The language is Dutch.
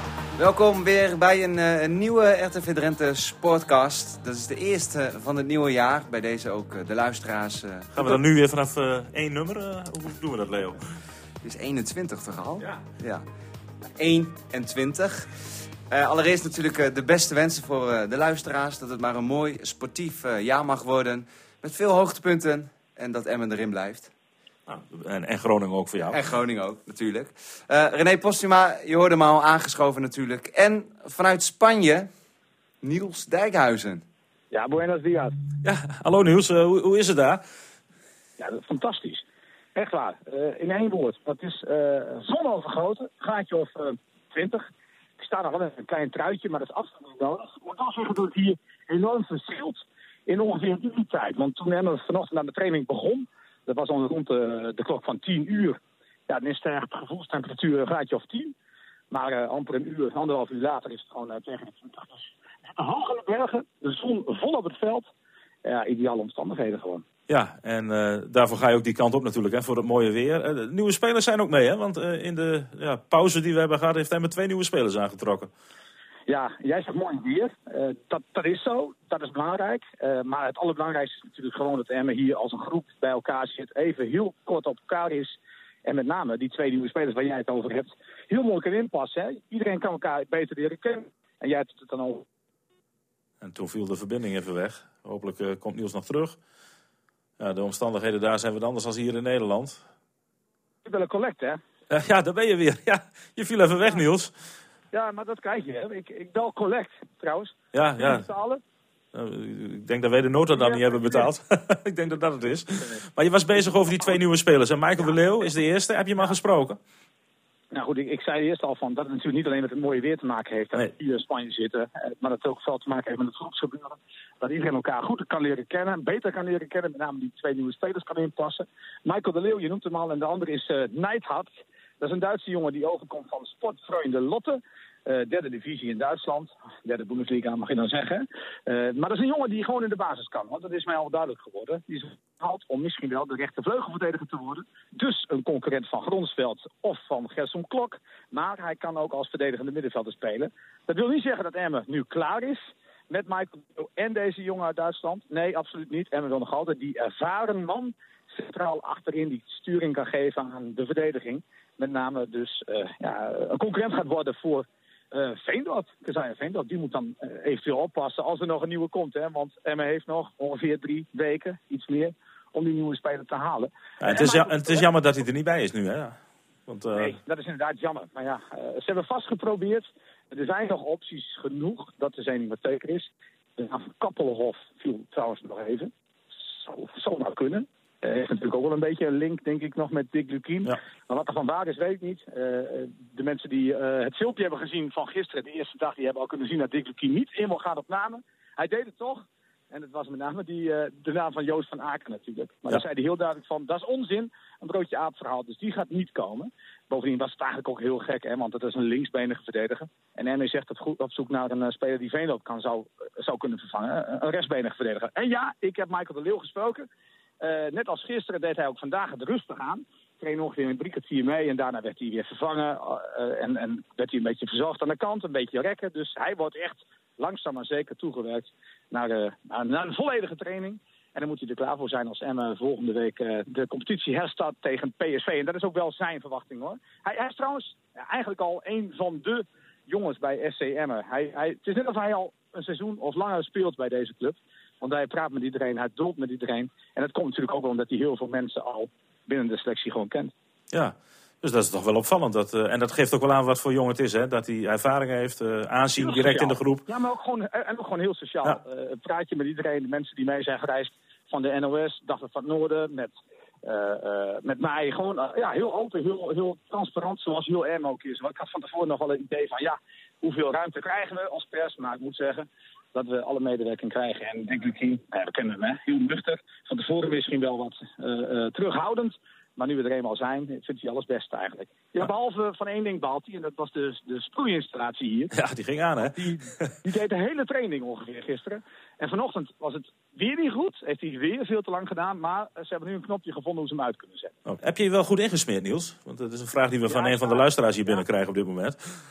Welkom weer bij een, eh, een nieuwe RTV Drenthe Sportcast. Dat is de eerste van het nieuwe jaar. Bij deze ook eh, de luisteraars. eh, Gaan we dan nu weer vanaf eh, één nummer? hoe doen we dat, Leo? Het is 21 toch al? Ja. ja. 21. Eh, allereerst natuurlijk de beste wensen voor eh, de luisteraars. Dat het maar een mooi sportief jaar mag worden. Met veel hoogtepunten. En dat Emmen erin blijft. Nou, en, en Groningen ook voor jou. En Groningen ook, natuurlijk. Eh, René Postuma, je hoorde hem al aangeschoven natuurlijk. En vanuit Spanje, Niels Dijkhuizen. Ja, buenos dias. Ja, hallo Niels, eh, hoe, hoe is het daar? Ja, dat is fantastisch. Echt waar. Eh, in één woord. Dat is eh zonovergoten. Gaatje of eh 20. Ik sta nog wel in een klein truitje, maar dat is absoluut niet nodig. Ik moet wel zeggen dat het hier enorm verschilt in ongeveer een uur tijd. Want toen Emma vanochtend aan de training begon, dat was dan rond de, de klok van 10 uur. Ja, dan is eigenlijk gevoelstemperatuur een graadje of 10. Maar eh, amper een uur, anderhalf uur later is het gewoon eh, tegen de 20. Dus de bergen, de zon vol op het veld. Ja, ideale omstandigheden gewoon. Ja, en eh, daarvoor ga je ook die kant op natuurlijk, hè, voor het mooie weer. Eh, de nieuwe spelers zijn ook mee, hè? Want eh, in de ja, pauze die we hebben gehad, heeft hij met twee nieuwe spelers aangetrokken. Ja, jij zegt mooi weer. Eh, dat, dat is zo, dat is belangrijk. Eh, maar het allerbelangrijkste is natuurlijk gewoon dat Emmen hier als een groep bij elkaar zit. Even heel kort op elkaar is. En met name die twee nieuwe spelers waar jij het over hebt. Heel mooi kan inpassen. Hè? Iedereen kan elkaar beter leren kennen. En jij hebt het dan over. En toen viel de verbinding even weg. Hopelijk eh, komt Niels nog terug. Ja, de omstandigheden daar zijn wat anders dan hier in Nederland. Ik wil een collect, hè? Ja, daar ben je weer. Ja, je viel even weg, Niels. Ja, maar dat krijg je. Hè? Ik, ik bel collect, trouwens. Ja, ja. Betalen. Ik denk dat wij de nota dan niet hebben betaald. ik denk dat dat het is. Maar je was bezig over die twee nieuwe spelers. En Michael de Leeuw is de eerste. Heb je hem al gesproken? Nou goed, ik, ik zei eerst al van dat het natuurlijk niet alleen met het mooie weer te maken heeft dat Nee. hier in Spanje zitten, eh, maar dat het ook veel te maken heeft met het groepsgebeuren. Dat iedereen elkaar goed kan leren kennen, beter kan leren kennen, met name die twee nieuwe spelers kan inpassen. Michael de Leeuw, je noemt hem al, en de andere is Neidhardt. Dat is een Duitse jongen die overkomt van Sportfreunde Lotte. Eh, derde divisie in Duitsland. Derde Bundesliga mag je dan zeggen. Eh, maar dat is een jongen die gewoon in de basis kan. Want dat is mij al duidelijk geworden. Die is gehaald om misschien wel de rechtervleugelverdediger te worden. Dus een concurrent van Gronsveld of van Gerson Klok. Maar hij kan ook als verdedigende middenvelder spelen. Dat wil niet zeggen dat Emmen nu klaar is met Michael en deze jongen uit Duitsland. Nee, absoluut niet. Emmen wil nog altijd die ervaren man centraal achterin die sturing kan geven aan de verdediging. Met name dus eh, ja, een concurrent gaat worden voor eh Veendorp. Veendorp, die moet dan eh, eventueel oppassen als er nog een nieuwe komt. Hè? Want Emmen heeft nog ongeveer drie weken, iets meer, om die nieuwe speler te halen. Ja, het, is ja, het is jammer dat hij er niet bij is nu, hè? Want, eh, Nee, dat is inderdaad jammer. Maar ja, ze hebben vast geprobeerd. Er zijn nog opties genoeg dat er zijn niet wat zeker is. De naam van Kappelhof viel trouwens nog even. Zou, zou nou kunnen. Heeft natuurlijk ook wel een beetje een link, denk ik, nog met Dick Lukien. Ja. Maar wat er van waar is, weet ik niet. Eh, eh, de mensen die eh, het filmpje hebben gezien van gisteren, de eerste dag, die hebben al kunnen zien dat Dick Lukien niet eenmaal gaat op namen. Hij deed het toch. En het was met name die, eh, de naam van Joost van Aken natuurlijk. Maar Ja. daar zei hij heel duidelijk van, dat is onzin. Een broodje aap verhaal, dus die gaat niet komen. Bovendien was het eigenlijk ook heel gek, hè, want het is een linksbenige verdediger. En Emmy zegt het goed op zoek naar een eh, speler die Veenloop kan, zou, eh, zou kunnen vervangen. Eh, Een rechtsbenige verdediger. En ja, ik heb Michael de Leeuw gesproken. Eh, net als gisteren deed hij ook vandaag het rustig aan. Trainde ongeveer een kwartier mee en daarna werd hij weer vervangen. eh, en, en werd hij een beetje verzorgd aan de kant, een beetje rekken. Dus hij wordt echt langzaam maar zeker toegewerkt naar, eh, naar, een volledige training. En dan moet hij er klaar voor zijn als Emma volgende week de competitie herstart tegen PSV. En dat is ook wel zijn verwachting hoor. Hij, hij is trouwens eigenlijk al een van de jongens bij SC Emmen. Hij, hij, het is net alsof hij al een seizoen of langer speelt bij deze club. Want hij praat met iedereen, hij doelt met iedereen. En dat komt natuurlijk ook wel omdat hij heel veel mensen al binnen de selectie gewoon kent. ja, dus dat is toch wel opvallend. Dat, eh, en dat geeft ook wel aan wat voor jong het is, hè? Dat hij ervaring heeft, eh, aanzien direct in de groep. Ja, maar ook gewoon, en ook gewoon heel sociaal. Ja. Eh, praat je met iedereen, de mensen die mee zijn gereisd van de NOS, Dag van het Noorden, met, eh, eh, met mij. Gewoon eh, ja, heel open, heel, heel transparant, zoals heel erm ook is. Want ik had van tevoren nog wel een idee van, ja, hoeveel ruimte krijgen we als pers? Maar ik moet zeggen dat we alle medewerking krijgen. En denk ik, nou ja, we kennen hem, hè, heel nuchter. Van tevoren misschien wel wat eh, eh, terughoudend. Maar nu we er eenmaal zijn, vindt hij alles best eigenlijk. Ja, behalve van één ding behalve hij, en dat was de, de sproeiinstallatie hier. Ja, die ging aan, hè? Die, die deed de hele training ongeveer gisteren. En vanochtend was het weer niet goed. Heeft hij weer veel te lang gedaan. Maar ze hebben nu een knopje gevonden hoe ze hem uit kunnen zetten. Oh. Heb je je wel goed ingesmeerd, Niels? Want dat is een vraag die we van een van de luisteraars hier binnenkrijgen op dit moment.